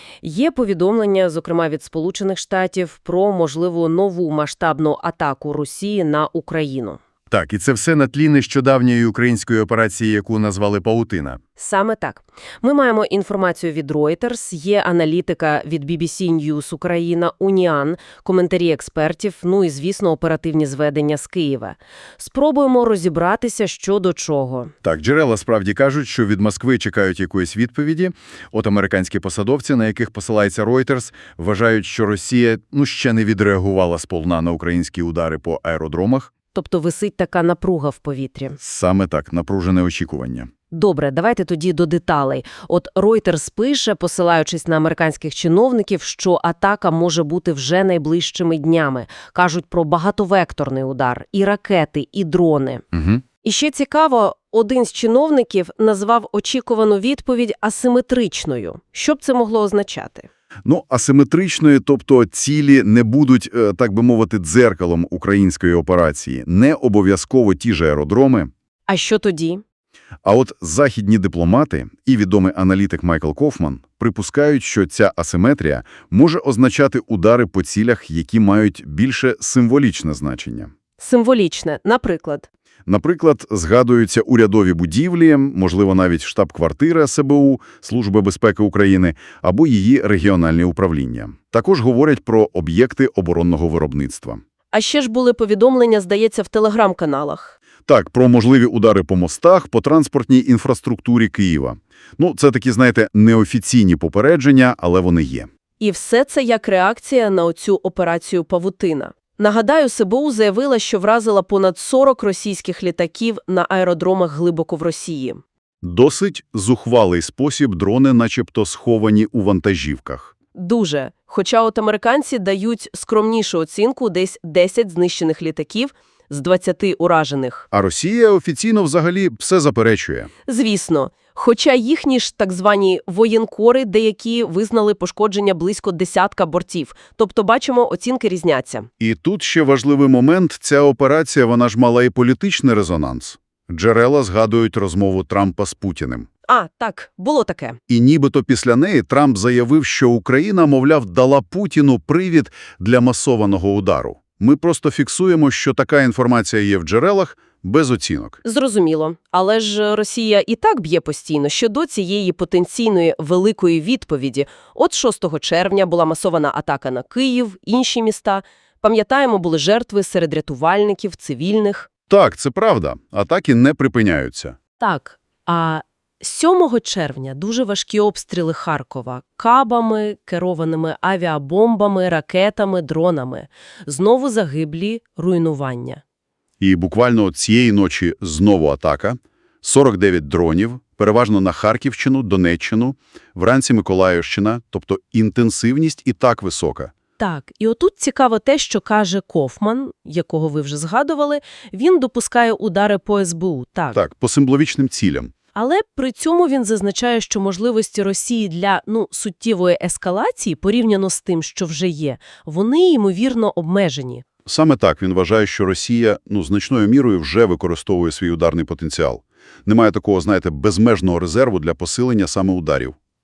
Є повідомлення, зокрема від Сполучених Штатів, про можливу нову масштабну атаку Росії на Україну. Так, і це все на тлі нещодавньої української операції, яку назвали «Паутина». Саме так. Ми маємо інформацію від Reuters, є аналітика від BBC News Україна, Уніан, коментарі експертів, ну і, звісно, оперативні зведення з Києва. Спробуємо розібратися, що до чого. Так, джерела справді кажуть, що від Москви чекають якоїсь відповіді. От американські посадовці, на яких посилається Reuters, вважають, що Росія ну ще не відреагувала сполна на українські удари по аеродромах. Тобто висить така напруга в повітрі. Саме так, напружене очікування. Добре, давайте тоді до деталей. От Reuters пише, посилаючись на американських чиновників, що атака може бути вже найближчими днями. Кажуть про багатовекторний удар, і ракети, і дрони. Угу. І ще цікаво, один з чиновників назвав очікувану відповідь асиметричною. Що б це могло означати? Ну, асиметричної, тобто цілі не будуть, е, так би мовити, дзеркалом української операції. Не обов'язково ті ж аеродроми. А що тоді? А от західні дипломати і відомий аналітик Майкл Кофман припускають, що ця асиметрія може означати удари по цілях, які мають більше символічне значення. Символічне, наприклад. Наприклад, згадуються урядові будівлі, можливо, навіть штаб-квартира СБУ, Служби безпеки України, або її регіональні управління. Також говорять про об'єкти оборонного виробництва. А ще ж були повідомлення, здається, в телеграм-каналах. Так, про можливі удари по мостах, по транспортній інфраструктурі Києва. Ну, це такі, знаєте, неофіційні попередження, але вони є. І все це як реакція на оцю операцію «Павутина». Нагадаю, СБУ заявила, що вразила понад 40 російських літаків на аеродромах глибоко в Росії. Досить зухвалий спосіб дрони начебто сховані у вантажівках. Дуже. Хоча от американці дають скромнішу оцінку десь 10 знищених літаків з 20 уражених. А Росія офіційно взагалі все заперечує. Звісно. Хоча їхні ж так звані воєнкори деякі визнали пошкодження близько десятка бортів. Тобто, бачимо, оцінки різняться. І тут ще важливий момент – ця операція, вона ж мала і політичний резонанс. Джерела згадують розмову Трампа з Путіним. А, так, було таке. І нібито після неї Трамп заявив, що Україна, мовляв, дала Путіну привід для масованого удару. Ми просто фіксуємо, що така інформація є в джерелах, без оцінок. Зрозуміло. Але ж Росія і так б'є постійно щодо цієї потенційної великої відповіді. От 6 червня була масована атака на Київ, інші міста. Пам'ятаємо, були жертви серед рятувальників, цивільних. Так, це правда. Атаки не припиняються. Так, а 7 червня дуже важкі обстріли Харкова кабами, керованими авіабомбами, ракетами, дронами. Знову загиблі, руйнування. І буквально цієї ночі знову атака. 49 дронів, переважно на Харківщину, Донеччину, вранці Миколаївщина, тобто інтенсивність і так висока. Так, і отут цікаво те, що каже Кофман, якого ви вже згадували, він допускає удари по СБУ, так. Так, по символічним цілям. Але при цьому він зазначає, що можливості Росії для ну суттєвої ескалації, порівняно з тим, що вже є, вони, ймовірно, обмежені. Саме так він вважає, що Росія ну, значною мірою вже використовує свій ударний потенціал. Немає такого, знаєте, безмежного резерву для посилення саме ударів.